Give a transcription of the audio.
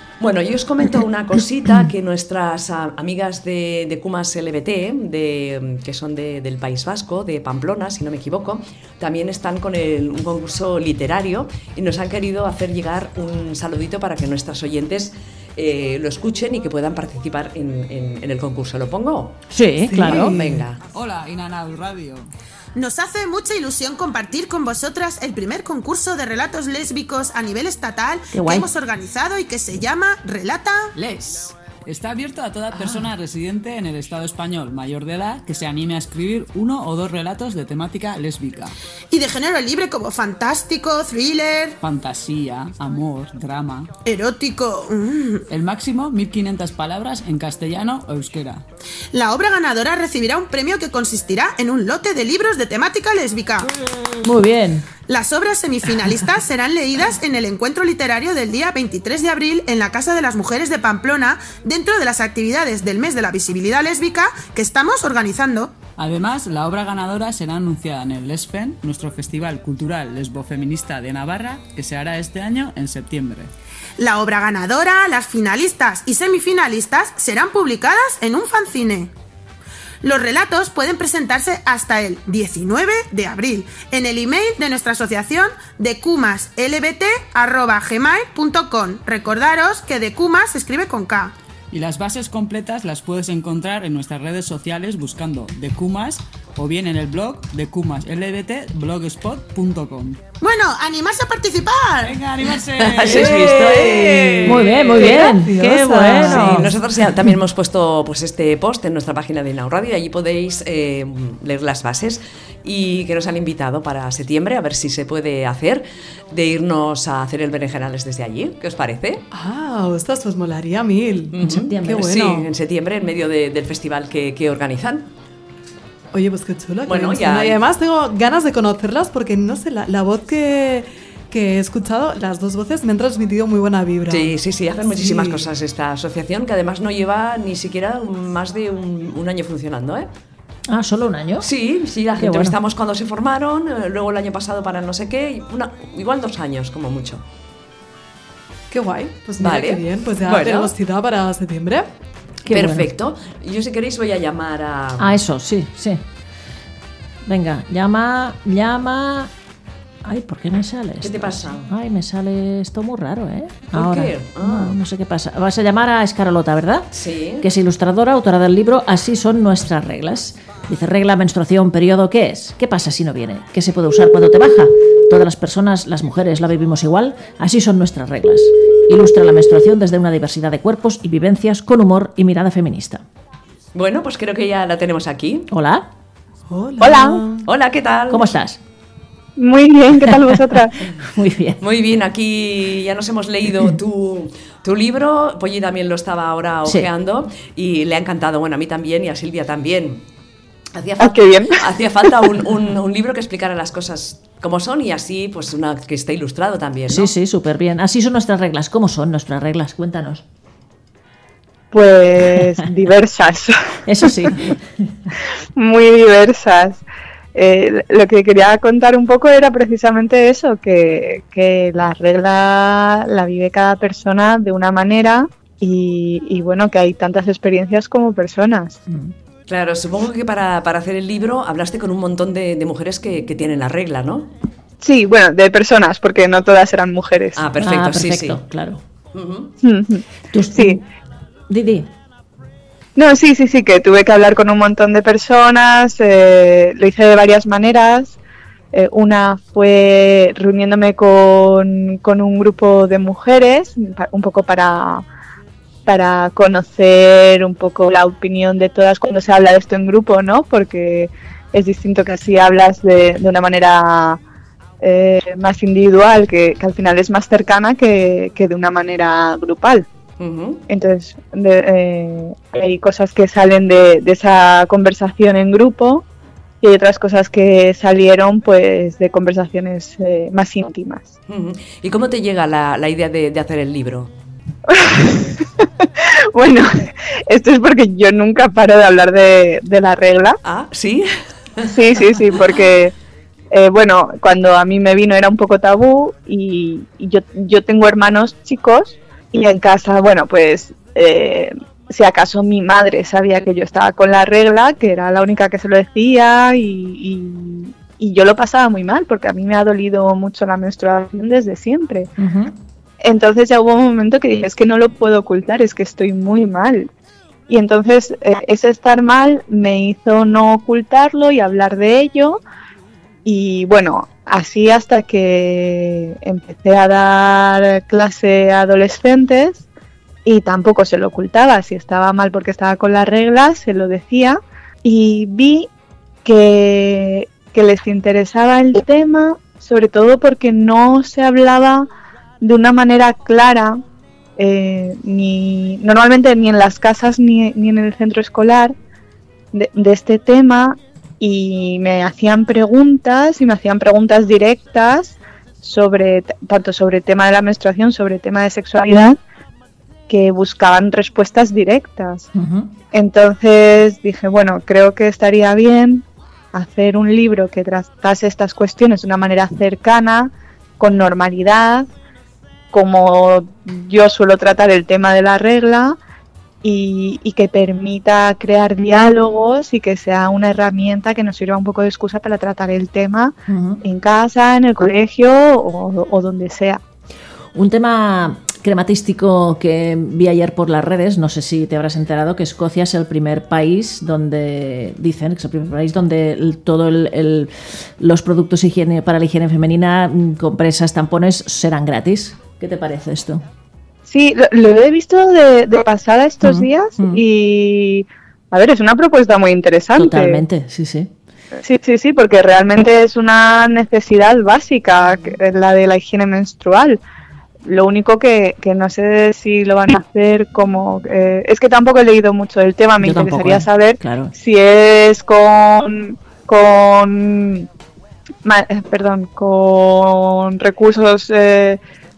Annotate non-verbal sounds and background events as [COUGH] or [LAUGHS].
Bueno, yo os comento una cosita que nuestras a- amigas de, de Cumas LBT, de, que son de- del País Vasco, de Pamplona, si no me equivoco, también están con el- un concurso literario y nos han querido hacer llegar un saludito para que nuestras oyentes eh, lo escuchen y que puedan participar en, en- en el concurso. ¿Lo pongo? Sí, claro. Venga. Hola, Inanau Radio. Nos hace mucha ilusión compartir con vosotras el primer concurso de relatos lésbicos a nivel estatal Qué que guay. hemos organizado y que se llama Relata. Les. Está abierto a toda persona residente en el Estado español mayor de edad que se anime a escribir uno o dos relatos de temática lésbica. Y de género libre como fantástico, thriller, Fantasía, amor, drama. erótico. mm. El máximo 1500 palabras en castellano o euskera. La obra ganadora recibirá un premio que consistirá en un lote de libros de temática lésbica. Muy bien. Las [LAUGHS] obras semifinalistas serán leídas en el encuentro literario del día 23 de abril en la Casa de las Mujeres de Pamplona, dentro de las actividades del mes de la visibilidad lésbica que estamos organizando. Además, la obra ganadora será anunciada en el Lesfen, nuestro festival cultural lesbofeminista de Navarra, que se hará este año en septiembre. La obra ganadora, las finalistas y semifinalistas serán publicadas en un fanzine. Los relatos pueden presentarse hasta el 19 de abril en el email de nuestra asociación de decumaslbt.gmail.com. Recordaros que de Kumas se escribe con K. Y las bases completas las puedes encontrar en nuestras redes sociales buscando de Kumas o bien en el blog de Kumas LBT blogspot.com. Bueno, animarse a participar. ¡Venga, animarse! ¿Has visto? eh? Muy bien, muy bien. graciosa. Qué bueno. Sí, Sí, nosotros ya también hemos puesto pues, este post en nuestra página de Inau Radio y allí podéis eh, leer las bases y que nos han invitado para septiembre a ver si se puede hacer de irnos a hacer el berenjenales desde allí. ¿Qué os parece? Ah, ostras, pues molaría mil. septiembre. Qué bueno. Sí, en septiembre, en medio de- del festival que, que organizan. Oye, pues qué chulo. que Bueno, bien ya- suena. Y además tengo ganas de conocerlas porque no sé, la, la voz que, que he escuchado, las dos voces me han transmitido muy buena vibra. Sí, sí, sí, hacen muchísimas Sí. cosas esta asociación que además no lleva ni siquiera más de un, un año funcionando, ¿eh? Ah, solo un año. Sí, sí, las Qué bueno. entrevistamos cuando se formaron, eh, luego el año pasado para no sé qué, y una- igual dos años como mucho. Qué guay. Pues mira, Vale. qué bien. Pues ya Bueno. tenemos cita para septiembre. Qué bueno. Perfecto. Yo si queréis voy a llamar a... Ah, eso, sí, sí. Venga, llama, llama. Ay, ¿por qué me sale esto? te pasa? Ay, me sale esto muy raro, ¿eh? ¿Por Ahora. qué? Ah. No, no sé qué pasa. Vas a llamar a Escarolota, ¿verdad? Sí. Que es ilustradora, autora del libro Así son nuestras reglas. Dice regla, menstruación, periodo, ¿qué es? ¿Qué pasa si no viene? ¿Qué se puede usar cuando te baja? Todas las personas, las mujeres, la vivimos igual. Así son nuestras reglas. Ilustra la menstruación desde una diversidad de cuerpos y vivencias con humor y mirada feminista. Bueno, pues creo que ya la tenemos aquí. Hola, Hola. Hola. Hola, ¿qué tal? ¿cómo estás? Muy bien, ¿qué tal vosotras? Muy bien. Muy bien, aquí ya nos hemos [CLEARS THROAT] leído tu, tu libro. Polly también lo estaba ahora Sí. ojeando y le ha encantado. Bueno, a mí también y a Silvia también. Hacía Ah, falta, qué bien. [LAUGHS] hacía falta un, un- un libro que explicara las cosas como son y así, pues, una que esté ilustrado también. ¿no? Sí, sí, súper bien. Así son nuestras reglas. ¿Cómo son nuestras reglas? Cuéntanos. [LAUGHS] Pues diversas, [LAUGHS] Eso [LAUGHS] sí. muy diversas. Eh, lo que quería contar un poco era precisamente eso, que, que la regla la vive cada persona de una manera y, y bueno, que hay tantas experiencias como personas. Claro, supongo que para, para hacer el libro hablaste con un montón de, de mujeres que, que tienen la regla, ¿no? Sí, bueno, de personas, porque no todas eran mujeres. [LAUGHS] Ah, perfecto, Ah, sí, sí. perfecto, claro. Ujú. Tú- Sí. Didi. No, sí, sí, sí, que tuve que hablar con un montón de personas, eh, lo hice de varias maneras. Eh, una fue reuniéndome con, con un grupo de mujeres, pa- un poco para, para conocer un poco la opinión de todas cuando se habla de esto en grupo, ¿no? Porque es distinto que así hablas de, de una manera eh, más individual, que, que al final es más cercana que- que de una manera grupal. Ujú. Entonces, de- eh, hay cosas que salen de, de esa conversación en grupo y hay otras cosas que salieron pues de conversaciones eh, más íntimas. [LAUGHS] Ujú. ¿Y cómo te llega la, la idea de, de hacer el libro? Bueno, [LAUGHS] esto es porque yo nunca paro de hablar de, de la regla. Ah, sí. Sí, sí, sí, porque eh, bueno, cuando a mí me vino era un poco tabú y, y yo, yo tengo hermanos chicos Y en casa, bueno, pues eh, si acaso mi madre sabía que yo estaba con la regla, que era la única que se lo decía, y, y- y yo lo pasaba muy mal, porque a mí me ha dolido mucho la menstruación desde siempre. Ujú. Entonces ya hubo un momento que dije, es que no lo puedo ocultar, es que estoy muy mal. Y entonces eh, ese estar mal me hizo no ocultarlo y hablar de ello. Y bueno, así hasta que empecé a dar clase a adolescentes y tampoco se lo ocultaba. Si estaba mal porque estaba con las reglas, se lo decía. Y vi que, que les interesaba el tema, sobre todo porque no se hablaba de una manera clara, eh, ni, normalmente ni en las casas ni, ni en el centro escolar, de, de este tema y me hacían preguntas y me hacían preguntas directas sobre t- tanto sobre el tema de la menstruación, sobre el tema de sexualidad, que buscaban respuestas directas. Ujú. Entonces dije, bueno, creo que estaría bien hacer un libro que tratase estas cuestiones de una manera cercana, con normalidad, como yo suelo tratar el tema de la regla, y, y que permita crear diálogos y que sea una herramienta que nos sirva un poco de excusa para tratar el tema Ujú. en casa, en el colegio o- o donde sea. Un tema crematístico que vi ayer por las redes, no sé si te habrás enterado, que Escocia es el primer país donde, dicen que es el primer país donde el- todo el- el- los productos higiene, para la higiene femenina, mm, compresas, tampones, serán gratis. ¿Qué te parece esto? Sí, lo, lo he visto de, de pasada estos Mm, días mm. y, a ver, es una propuesta muy interesante. Totalmente, sí, sí. Sí, sí, sí, porque realmente es una necesidad básica, que es la de la higiene menstrual. Lo único que, que no sé si lo van a hacer como... eh, es que tampoco he leído mucho del tema, me Yo tampoco, interesaría ¿eh? saber Claro. si es con... con ma- eh, perdón, con recursos eh,